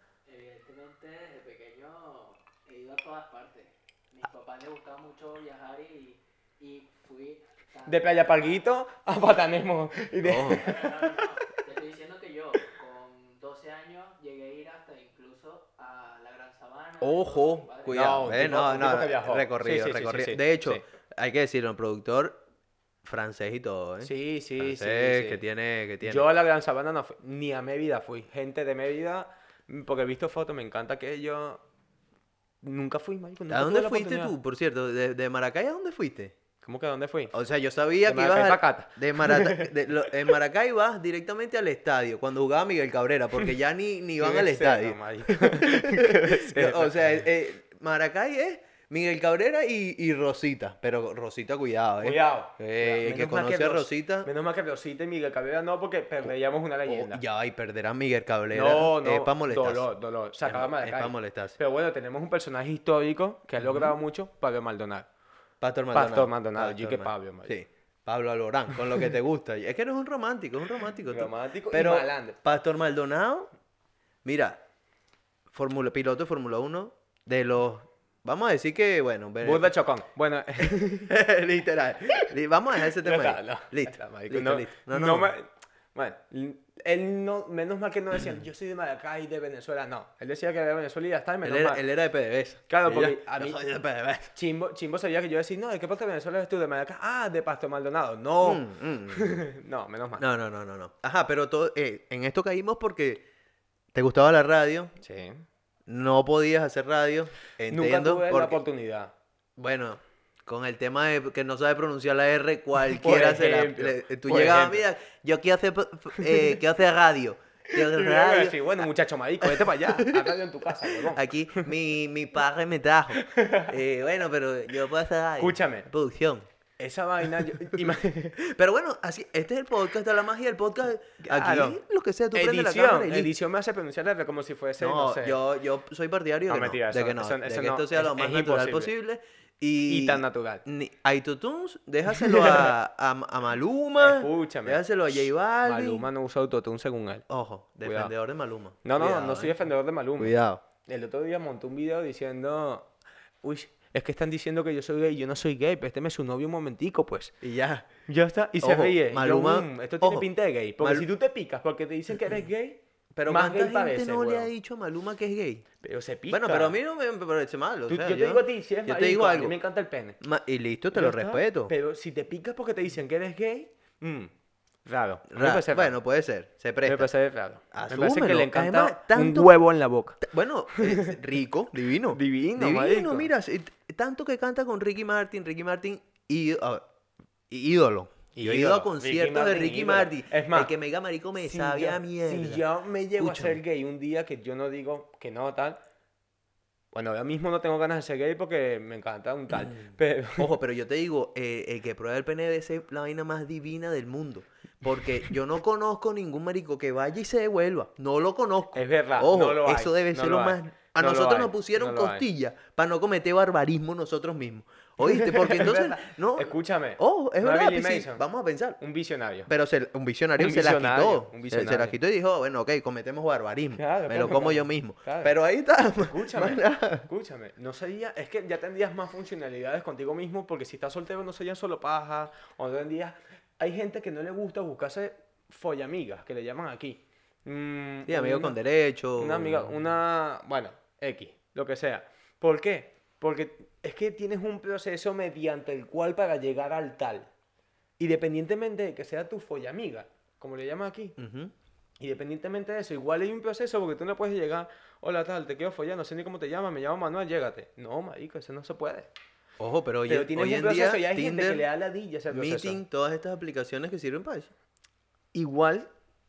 Evidentemente, desde pequeño he ido a todas partes. Mis papás les gustaba mucho viajar y, y fui. tan- De Playa Parguito a Patanemo. Y de- Ojo, No, no, no. Te estoy diciendo que yo, con 12 años, llegué a ir hasta incluso a la Gran Sabana. ojo, Padre- cuidado, un eh, tipo- no, un tipo no, que viajó. recorrido, Sí, sí, sí, sí, recorrido. sí, de hecho, sí. hay que decirlo, un productor francés y todo, ¿eh? Sí, sí, sí. francés, sí. que tiene, que tiene. Yo a la Gran Sabana no fui, ni a Mérida fui. Gente de Mérida, mm, porque he visto fotos, me encanta que yo... Nunca fui, marico. nunca ¿A tuve dónde la fuiste oportunidad. tú, por cierto? ¿De, de Maracay a dónde fuiste? ¿Cómo que a dónde fui? O sea, yo sabía De que ibas Maracay al- pa' Cata. de Marata- de lo- en Maracay vas directamente al estadio, cuando jugaba Miguel Cabrera, porque ya ni, ni van Qué al becerro, estadio. marico. No, o sea, eh, eh, Maracay es Miguel Cabrera y, y Rosita, pero Rosita, cuidado, ¿eh? Cuidado. Eh, Cuidado. que Menos mal conoce a Ros- Rosita. Menos mal que Rosita y Miguel Cabrera no, porque perderíamos una Oh, leyenda. ya, y perderá a Miguel Cabrera. no, no. Es para molestarse. Dolor, dolor. Se acaba es Maracay. pa' molestarse. Pero bueno, tenemos un personaje histórico que ha logrado mucho, Pablo Maldonado. Pastor Maldonado. Pastor Maldonado, yo que Ma- Pablo, marico. Sí. Pablo Alborán, con lo que te gusta. Es que eres un romántico, es un romántico. tú. Romántico y Pero malandro. Pastor Maldonado, mira, Fórmula- piloto de Fórmula 1, de los. Vamos a decir que, bueno, ve- Burda Chocón. Bueno, literal. Li- Vamos a dejar ese No, tema. no, ahí. no, listo, no, marico, listo, no, listo. No, no no. me- bueno, él no, menos mal que no decía, yo soy de Maracay, de Venezuela, no. Él decía que era de Venezuela y ya está, y él, menos era, mal. él era de PDVSA. Claro, Y porque yo, a yo mí- soy de PDVSA. Chimbo, Chimbo sabía que yo decía, no, ¿de qué parte de Venezuela eres tú? ¿De Maracay? Ah, de Pastor Maldonado. No, Mm, mm. no, menos mal. No, no, no, no, no. Ajá, pero todo, eh, en esto caímos porque te gustaba la radio, Sí. no podías hacer radio. Nunca Entiendo. tuve la porque- oportunidad. Bueno, con el tema de que no sabe pronunciar la R, cualquiera se la. ejemplo, le- tú por llegabas, ejemplo. mira, yo quiero hacer, po- f- eh, quiero hacer radio. Quiero hacer Y luego radio. decir, bueno, muchacho marico, vete para allá, haz radio en tu casa, huevón. Aquí mi, mi padre me trajo. Eh, bueno, pero yo puedo hacer radio. Escúchame. Producción. Esa vaina, yo, ima- Pero bueno, así, este es el podcast, esta es la magia del podcast. Aquí, Claro. lo que sea, tú prendes la cámara y Ah, edición, listo. edición me hace pronunciar la R como si fuese, no, No, sé. yo, yo soy partidario No, de que mentira, no, de eso- que no, eso- de eso que no, esto sea es- lo más es natural imposible. posible. Y, Y tan natural. Ni, iTunes, déjaselo a, a, a Maluma, Escúchame. déjaselo a J Balvin. Maluma no usa autotune según él. Ojo, Cuidado. defendedor de Maluma. No, no, Cuidado, no eh. soy defensor de Maluma. Cuidado. El otro día montó un video diciendo, uy, es que están diciendo que yo soy gay, yo no soy gay, pero este me es su novio un momentico, pues. Y ya. Ya está, y se Ojo, ríe. Y yo, Maluma- "Mm, esto tiene ojo, pinta de gay. Porque Mal- si tú te picas porque te dicen que eres gay, Pero más ¿cuánta gay gente pareces, no le ha weón. dicho a Maluma que es gay? Pero se pica. Bueno, pero a mí no me parece mal, o Tú- sea, yo, te digo a ti, yo si eres te marico, digo a mí algo. me encanta el pene. Ma- Y listo, te lo Ya está. respeto. Pero si te picas porque te dicen que eres gay, mm, Raro. A mí me Ra- parece raro. bueno, puede ser, se me presta. parece raro. Me parece que Asúmelo. le encanta Además, tanto- un huevo en la boca. T- Bueno, es rico, divino. Divino, divino. marico. mira, si- t- tanto que canta con Ricky Martin, Ricky Martin, y, ah, y- ídolo. Yo he ido Ídolo, a conciertos Ricky de Martin, Ricky ídolo. Martin. Es más, el que me diga marico me Si sabía yo- mierda. Si yo me llego a ser Escúchame. gay un día que yo no digo que no, tal. Bueno, ahora mismo no tengo ganas de ser gay porque me encanta un Mm. tal. Pero. Ojo, pero yo te digo, eh, el que prueba el pene debe ser la vaina más divina del mundo. Porque yo no conozco ningún marico que vaya y se devuelva. No lo conozco. Es verdad, Ojo, no lo hay, eso debe no ser lo lo hay, más. A no lo nosotros hay, nos pusieron no lo hay. costilla para no cometer barbarismo nosotros mismos. ¿Oíste? Porque Es entonces. verdad. no, Escúchame. Ojo, es no a verdad. Billy pues sí, Mason, vamos a pensar. Un visionario. Pero se- un visionario Un se la visionario, quitó. Se- un Se, visionario. la quitó y dijo, bueno, ok, cometemos barbarismo. Claro, me claro, lo como claro, yo mismo. claro. Pero ahí está. Escúchame, más nada. escúchame, no sería, es que ya tendrías más funcionalidades contigo mismo porque si estás soltero no serían solo pajas, o tendrías, hay gente que no le gusta buscarse follamigas, que le llaman aquí. Mm, Sí, amigo una- con derecho. Una amiga, una, bueno, X, lo que sea. ¿Por qué? Porque es que tienes un proceso mediante el cual para llegar al tal. Independientemente de que sea tu follamiga, como le llaman aquí, Ujú. Independientemente de eso, igual hay un proceso porque tú no puedes llegar, hola tal, te quiero follar, no sé ni cómo te llamas, me llamo Manuel, llégate. No, marico, eso no se puede. Ojo, pero hoy, Pero tienes hoy un en proceso día y hay gente que Tinder, le da ladilla ese proceso. Meeting, todas estas aplicaciones que sirven para eso. Igual,